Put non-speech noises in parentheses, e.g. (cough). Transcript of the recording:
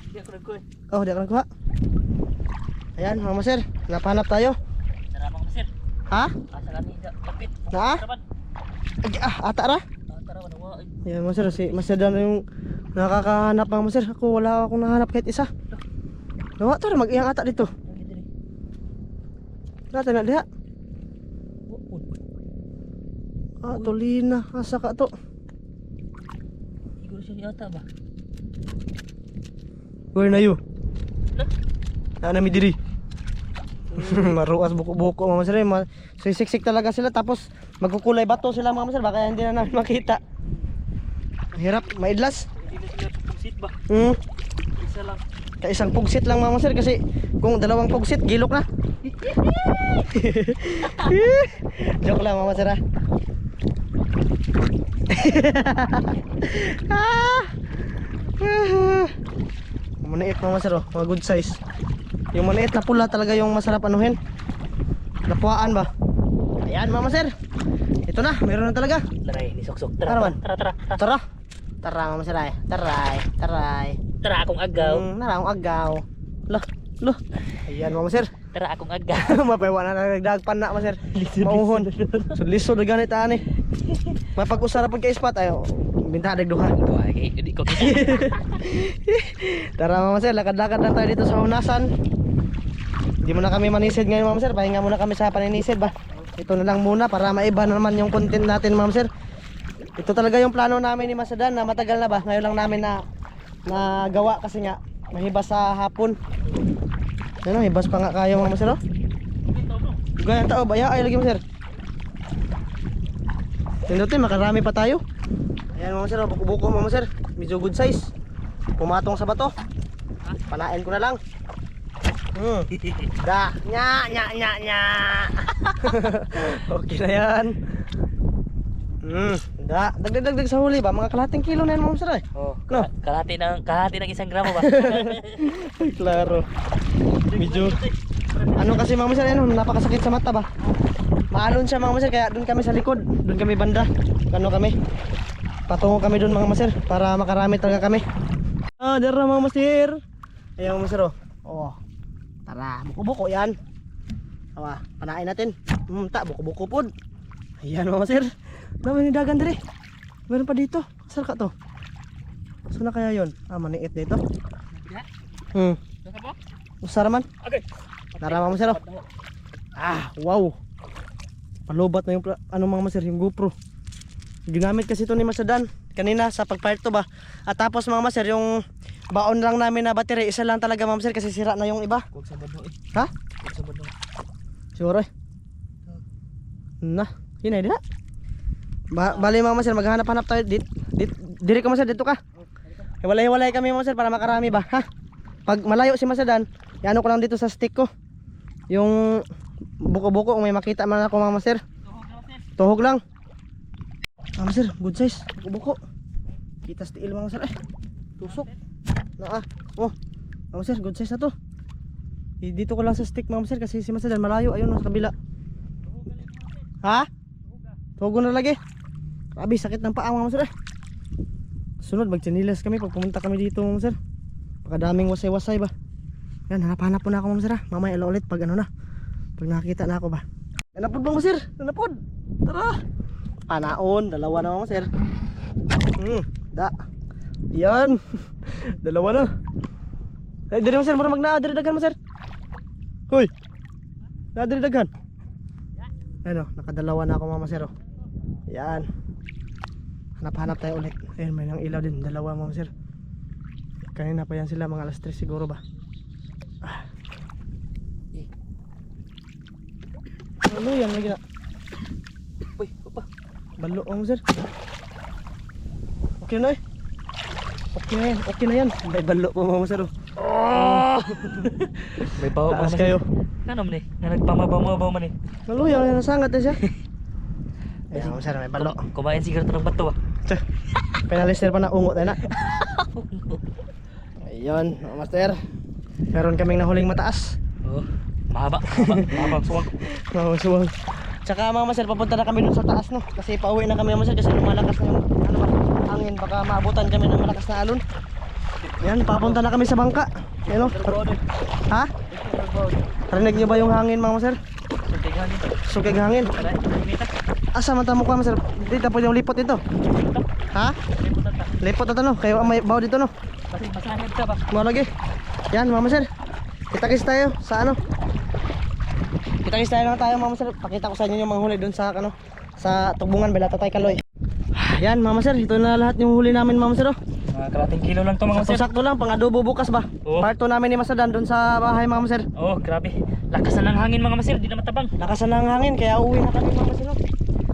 Hindi ako nagkuhan. Oh, di ako nagkuha. Ayan, mga maser. Napanap tayo. Tara, mga sir. Ha? Asa kami, da. Kapit. Na? Tara, ah, ata ra. Ah, Tara, manawa. Ay, Ayan, maser. Si maser dan yung nakakahanap mga maser. Ako wala akong nahanap kahit isa. Nawa to, mag-iyang ata dito. rin. Natin na diha. Ah, tulina. Asa ka to? Siguro siya ni ata ba? Where na you? Lah. Na nami diri. (laughs) Maruas buko-buko mga masir. Ma sisiksik talaga sila tapos magkukulay bato sila mga masir. Baka hindi na namin makita. Hirap, maidlas. Hindi na sila pagsit ba? Hmm. Isa lang. Kaya isang pugsit lang mga masir kasi kung dalawang pugsit, gilok na. (laughs) Joke lang mga masir (laughs) ah. ah. Ah. Maniit mga masir oh, mga good size. Yung maniit na pula talaga yung masarap anuhin. Napuaan ba? Ayan mga masir. Ito na, meron na talaga. Tara, eh, ni Sok-Sok. Tara, Tara, man. tara, tara. Tara, Tara. Tara mga masir ay. Taray, taray. tara akong agaw. Mm, narang agaw. Lah, lah. Ayan mga masir. Tara akong agaw. (laughs) Mapaywa na nagdagpan na masir. Mauhon. So lisod na ganit ani. Mapag-usara pag kay spot ayo. Binta duha. Ito ay, hindi ko (laughs) kita. Tara mga masir, lakad-lakad na tayo dito sa Hunasan. Hindi muna kami manisid ngayon mga masir. Pahinga muna kami sa paninisid ba. Ito na lang muna para maiba na naman yung content natin mga masir. Ito talaga yung plano namin ni Masadan na matagal na ba. Ngayon lang namin na nagawa kasi nga mahibas sa hapon. Ano, hibas pa nga kayo mga masir. Oh. Gaya tao ba? Ay lagi mo sir. Tindutin, makarami pa tayo. Ayan mga sir, oh, buko-buko mga sir. Medyo good size. Pumatong sa bato. Panain ko na lang. Hmm. Da. Nya, nya, nya, nya. (laughs) okay na yan. Hmm. Da. Dagdag, dagdag sa huli ba? Mga kalating kilo na yan mga (laughs) sir eh. Oh, No. kalahati ng kalahati ng isang gramo ba? Klaro. Medyo. Ano kasi mga sir, ano, napakasakit sa mata ba? Maalon siya mga sir, kaya doon kami sa likod. Doon kami banda. Ano kami? Patungo kami doon mga sir, para makarami talaga kami. Ah, dara mga sir. Ayan mga sir, oh. Oh. Tara, buko-buko yan. Awa, panain natin. Hmm, ta, buko-buko pod. Ayan mga sir. Dami ni dagan dire. Meron pa dito. Saan ka to? Saan na kaya yon? Ah, maniit dito. Hmm. Usara man. Okay. Tara mga sir. oh. Ah, wow. Palubat na yung ano mga maser, yung GoPro. Ginamit kasi ito ni Masadan kanina sa pagparto ba. At tapos mga maser, yung baon lang namin na battery, isa lang talaga mga maser kasi sira na yung iba. Huwag sa bado eh. Ha? Huwag sa bado. Siguro eh. Na, yun ay dila. Ba bali mga maser, maghanap-hanap tayo dit, dit diri ka maser dito ka. Hiwalay-hiwalay kami mga maser para makarami ba, ha? Pag malayo si Masadan, ano ko lang dito sa stick ko. Yung buko-buko kung may makita man ako mga maser. Tuhog lang. Ah, maser, good size. Buko-buko. Kita sa tiil mga maser eh. Tusok. Na ah. Oh. Mga maser, good size na to. Dito ko lang sa stick mga maser kasi si Masadan malayo ayun sa kabila. Ha? Tugo na lagi. Grabe, sakit ng paa mga maser eh. Sunod, magchinilas kami pag pumunta kami dito mga maser. Pagkadaming wasay-wasay ba. Yan, hanap-hanap po na ako mga maser ha. Mamaya ulit pag ano na. Pag nakakita na ako ba. Nanapod mga maser, nanapod. Tara. Panaon, dalawa na mga maser. Hmm, da. Yan. (laughs) dalawa na. Ay, diri maser, mura magna, diri daghan maser. Hoy. Na diri daghan. Ano, nakadalawa na ako mga masero. Yan. Hanap-hanap tayo ulit. Ayun, may nang ilaw din. Dalawa mga masero. Kanina pa yan sila, mga alas 3 siguro ba? Ah. Ano yan, papa. Balo mga masero. Okay na eh. Okay na yan, okay na yan. May balo pa mga masero. (laughs) May bawa pa kayo. Ano man eh? Nga nagpamabaw-mabaw man eh. Maluya, nasangat na siya. (laughs) Ayan, mga masero, may balo. Kumain siguro ito ng bato ah. Penalister pa na ungo tayo na. (laughs) Ayun, mga master. Meron kaming nahuling mataas. Oh. Mahaba. Mahaba. Mahaba. Suwag. Mga suwang. Tsaka mga master, papunta na kami dun sa taas no. Kasi pauwi na kami mga master kasi lumalakas na yung ano ba, hangin. Baka maabutan kami ng malakas na alon. Yan, papunta na kami sa bangka. Yan o. Ha? Rinig nyo ba yung hangin mga eh. Sukig hangin. Tara, kumita. Asa man tamo ko master? Dito po yung lipot ito. Ha? Liputan ka. Lipot ito no. Kayo may baw dito no. Kasi masanad ka ba? Mga lagi. Yan, mama sir. Kita-kis tayo sa ano? Kita-kis tayo lang tayo, mama sir. Pakita ko sa inyo yung mga huli doon sa ano, sa Tugbungan, Belata Tay Kaloy. Yan, mama sir. Ito na lahat yung huli namin, mama sir. Oh. Mga kalating kilo lang to mga sir. Sakto lang, pang adobo bukas ba? Oo. Part 2 namin ni Masadan doon sa bahay, mama sir. Oh, grabe. Lakas na ng hangin mga masir, di na matabang. Lakasan ang hangin, kaya uwi na kami, mama sir.